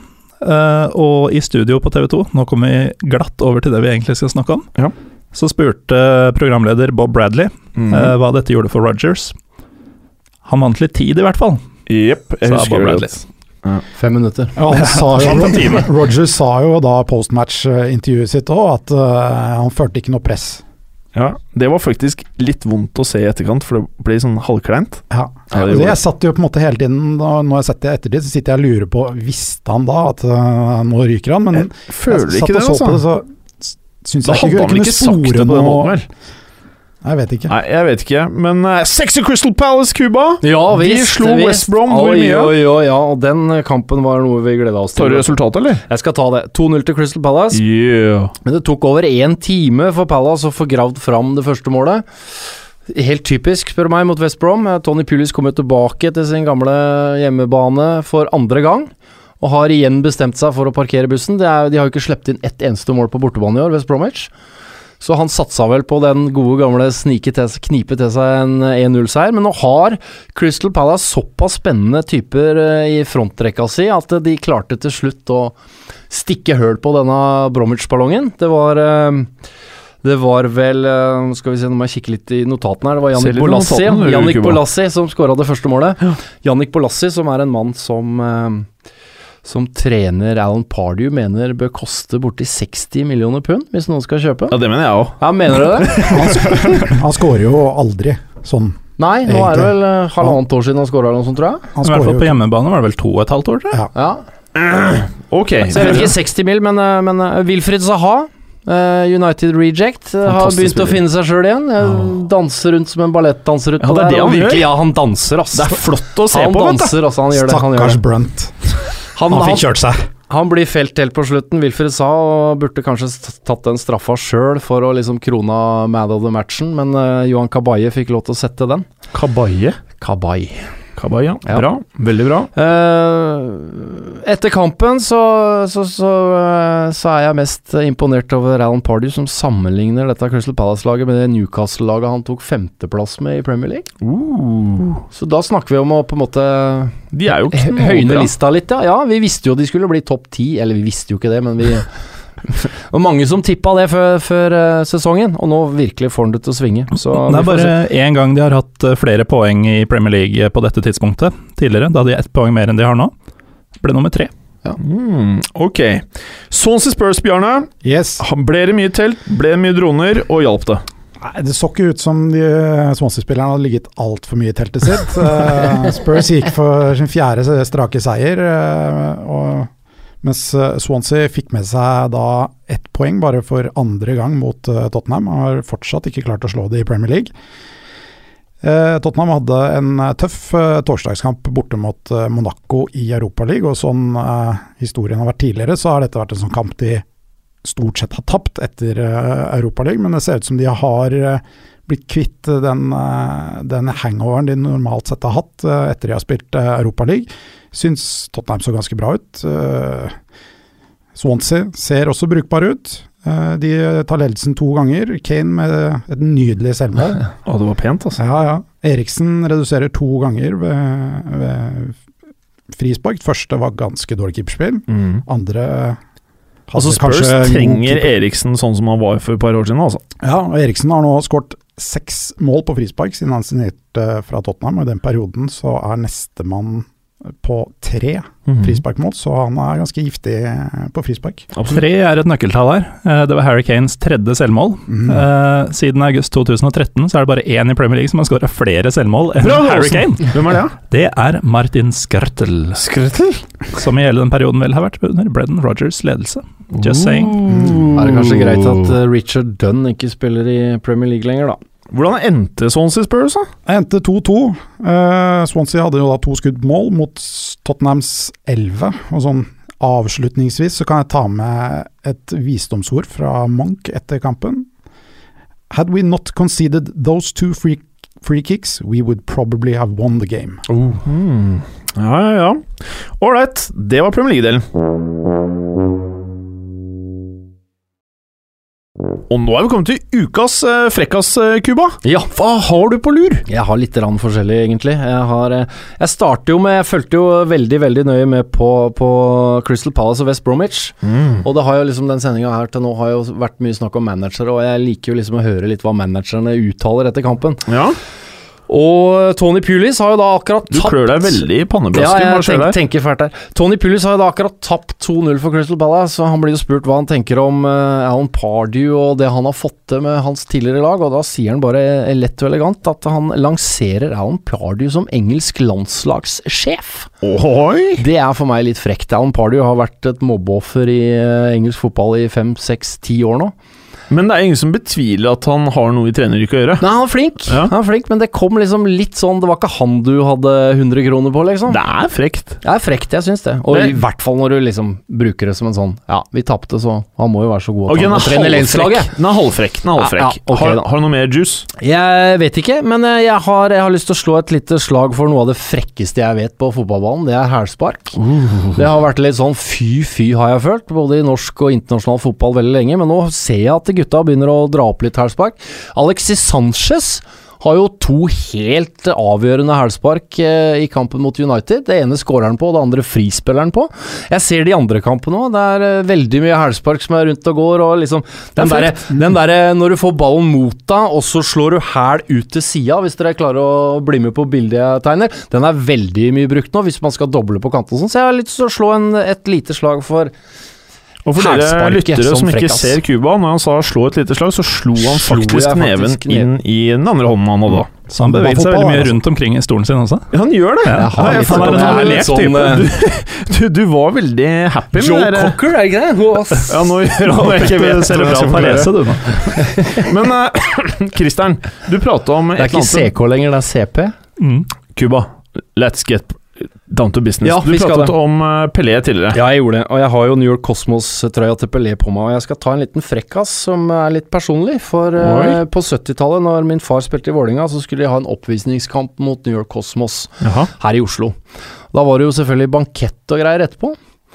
eh, og i studio på TV 2, nå kommer vi glatt over til det vi egentlig skal snakke om, Ja. så spurte programleder Bob Bradley Mm. eh, hva dette gjorde for Rogers. Han vant litt tid, i hvert fall, Jepp. jeg sa husker Bob det. Bradley. fem minutter. Ja, han sa jo, Roger sa jo da postmatch-intervjuet sitt òg at eh, han følte ikke noe press. Ja, Det var faktisk litt vondt å se i etterkant, for det ble sånn halvkleint. Ja. Ja, det Altså, gjorde det. jeg satt jo på en måte hele tiden, da, når jeg har sett det i ettertid, så sitter jeg og lurer på Visste han da at eh, nå ryker han? Men Jeg føler jeg ikke det, satt og så altså. på det, så syns Da jeg hadde ikke jeg han kunne ikke sagt det spore på den måten, noe vel? Jeg vet ikke. Nei, jeg vet ikke, men eh, Sexy Crystal Palace Cuba! Ja De visst! slo visst. West Brom, hvor Oi, mye? Oi, oi, ja, og den kampen var noe vi gleda oss Tar til. du resultatet, eller? Jeg skal ta det. 2-0 til Crystal Palace. Yeah. Men det tok over én time for Palace å få gravd fram det første målet. Helt typisk, spør du meg, mot West Brom. Tony Pulis kom jo tilbake til sin gamle hjemmebane for andre gang. Og har igjen bestemt seg for å parkere bussen. Det er, de har jo ikke sluppet inn ett eneste mål på bortebane i år, West Bromwich. Så han satsa vel på den gode gamle snike til, knipe til seg en 1-0-seier. Men nå har Crystal Palace såpass spennende typer eh, i frontrekka si at eh, de klarte til slutt å stikke høl på denne Bromwich-ballongen. Det var eh, det var vel eh, Skal vi se, nå må jeg kikke litt i notatene her. Det var Se Jannik litt i Bolassi, ja. notatene, du, Jannik Kuba. Bolassi som skåra det første målet. Jannik Bolassi, som er en mann som eh, som trener Alan Pardew mener bør koste borti 60 millioner pund, hvis noen skal kjøpe. Ja, det mener jeg òg. Ja, mener du det? Han, sk han skårer jo aldri sånn. Nei, nå er Egentlig. det vel eh, halvannet år siden han skåra eller noe sånt, tror jeg. Han I hvert skårer fall på jo hjemmebane var det vel to og et halvt år, tror jeg. Ja. Ok. Så jeg vet ikke 60 mil, men, eh, men eh, Wilfried Zaha, eh, United Reject, eh, har Fantastisk begynt å spiller. finne seg sjøl igjen. Eh, Danser rundt som en ballettdanser utpå Ja, det er det han og gjør. virkelig- Ja, han danser, ass. Det er flott å se han på, vet du. danser, altså. Han gjør det. Han, gjør Stakkars det. Brunt. Han, Han han, fikk kjørt seg. han blir felt helt på slutten, Wilfried Zaha, og burde kanskje s- tatt den straffa sjøl for å liksom krona mad of the matchen, men eh, Johan Kabaye fikk lov til å sette den. Kabaye. Kabaye. Kabaya. Ja. Bra. Veldig bra. Eh, etter kampen så, så, så, eh, så er jeg mest imponert over Alan Pardew, som sammenligner dette Crystal Palace-laget med det Newcastle-laget han tok femteplass med i Premier League. Så da snakker vi om å på en måte Uh, De er jo høyne knallbra. lista litt, ja. ja. Vi visste jo de skulle bli topp ti, eller vi visste jo ikke det, men vi Det var mange som tippa det før, før eh, sesongen, og nå virkelig får han det til å svinge. Så Det vi er får bare se. én gang de har hatt eh, flere poeng i Premier League eh, på dette tidspunktet tidligere. Da hadde de ett poeng mer enn de har nå. Ble nummer tre. Mm, ok. Swansea Spurs, Bjarne. Yes. Han ble det mye telt, ble det mye droner, og hjalp det. Nei, Det så ikke ut som de Swansea-spillerne hadde ligget altfor mye i teltet sitt. Eh, Spurs gikk for sin fjerde strake seier, eh, og, mens eh, Swansea fikk med seg da ett poeng bare for andre gang mot eh, Tottenham. Har fortsatt ikke klart å slå det i Premier League. Eh, Tottenham hadde en eh, tøff eh, torsdagskamp borte mot eh, Monaco i Europaligaen, og sånn eh, historien har vært tidligere, så har dette vært en sånn kamp de stort sett har tapt etter eh, Europa League, men det ser ut som de har eh, blitt kvitt eh, den, eh, den hangoveren de normalt sett har hatt eh, etter de har spilt eh, Europa League. Syns Tottenham så ganske bra ut. Eh, Swansea ser også brukbar ut. Eh, De tar ledelsen to ganger. Kane med et nydelig selvmål. Å, det var pent, altså. Ja, ja. Eriksen reduserer to ganger ved, ved frispark. Første var ganske dårlig keeperspill. Mm. Andre hadde Altså, Spurs kanskje god trenger keeper. Eriksen sånn som han var for et par år siden, altså. Ja, og Eriksen har nå skåret seks mål på frispark siden han signerte fra Tottenham. og I den perioden så er nestemann på tre Mhm. frisparkmål, så han er ganske giftig på frispark. Tre er et nøkkeltall her. Eh, Det var Harry Kanes tredje selvmål. Mm. Eh, Siden august 2013 så er det bare én i Premier League som har skåra flere selvmål enn Harry Kane. Hvem er det, da? Det er Martin Skrtel, som i hele den perioden vel har vært under Brendan Rogers' ledelse. Just saying. Mm. er det kanskje greit at eh, Richard Dunn ikke spiller i Premier League lenger, da. Hvordan endte Swansea Spurs, da? Det endte 2-2. Eh, Swansea hadde jo da to skudd på mål mot Tottenhams 11. Og sånn avslutningsvis så kan jeg ta med et visdomsord fra Monk etter kampen. Had we not conceded those two free, free kicks, we would probably have won the game. Mm. Ja, ja, ja. Ålreit, det var Premier League-delen. Og nå er vi kommet til ukas eh, frekkas, eh, Cuba. Ja. Hva har du på lur? Jeg har litt rann forskjellig, egentlig. Jeg, har, eh, jeg starter jo med Jeg fulgte jo veldig veldig nøye med på, på Crystal Palace og West Bromwich. Og det har jo liksom den sendinga her til nå har jo vært mye snakk om managere, og jeg liker jo liksom å høre litt hva managerne uttaler etter kampen. Ja, Og Tony Pulis har jo da akkurat Du klør deg veldig i ja, panneblasken. jeg hva skjer tenk, der? tenker fælt der. Tony Pulis har jo da akkurat tapt 2-0 for Crystal Palace, og han blir jo spurt hva han tenker om eh, Alan Pardew og det han har fått til med hans tidligere lag, og da sier han bare eh, lett og elegant at han lanserer Alan Pardew som engelsk landslagssjef. Oi! Det er for meg litt frekt. Alan Pardew har vært et mobbeoffer i eh, engelsk fotball i fem, seks, ti år nå. Men det er ingen som betviler at han har noe i treneryrket å gjøre. Nei, han er flink, Ja. han er flink, men det kom liksom litt sånn Det var ikke han du hadde 100 kroner på, liksom. Det er frekt. Det er frekt, jeg syns det. Og Det- i hvert fall når du liksom bruker det som en sånn Ja, vi tapte, så han må jo være så god Ok, at den han er må trene landslaget. halvfrekk. Den er halvfrekk. Den er Ja, halvfrekk. ja, ok har, da. har du noe mer juice? Jeg vet ikke, men eh, jeg har, jeg har lyst til å slå et lite slag for noe av det frekkeste jeg vet på fotballbanen. Det er hælspark. Det har vært litt sånn fy-fy, har jeg følt, både i norsk og internasjonal fotball veldig lenge. Men nå ser jeg at gutta begynner å dra opp litt hælspark. Alexis Sanchez har jo to helt avgjørende hælspark eh, i kampen mot United. Det ene skårer han på, det andre frispiller han på. Jeg ser de andre kampene òg. Det er eh, veldig mye hælspark som er rundt og går, og liksom Den derre der, når du får ballen mot deg, og så slår du hæl ut til sida, hvis dere klarer å bli med på bildet jeg tegner, den er veldig mye brukt nå, hvis man skal doble på kanten og sånn. Så jeg har lyst til å slå en, et lite slag for Og for dere Hælsparket lyttere som som ikke frekkas. ser Cuba, når han sa 'slå et lite slag', så slo han Slo jeg faktisk faktisk neven ned. inn i den andre hånden han hadde. Så han beveger seg veldig mye rundt omkring i stolen sin også. Ja, han gjør det! Ja, han er litt føler sånn- at han han er er litt lert type. sånn, Du, du, du var veldig happy med det. der. Cocker, er det ikke det? Ja, nå gjør han det ikke vet Cerebral hva jeg parese, skal du nå. forklare. Men eh, Christern, du prata om Det er ikke CK lenger, det er CP. Mm. Cuba. Let's get down to business. Ja, du vi skal pratet det. om eh, Pelé tidligere. Ja, jeg gjorde det, og jeg har jo New York Cosmos-trøya til Pelé på meg, og jeg skal ta en liten frekkas som er litt personlig, for eh, på 70-tallet, når min far spilte i Vålinga, så skulle de ha en oppvisningskamp mot New York Cosmos Jaha. her i Oslo. Da var det jo selvfølgelig bankett og greier etterpå.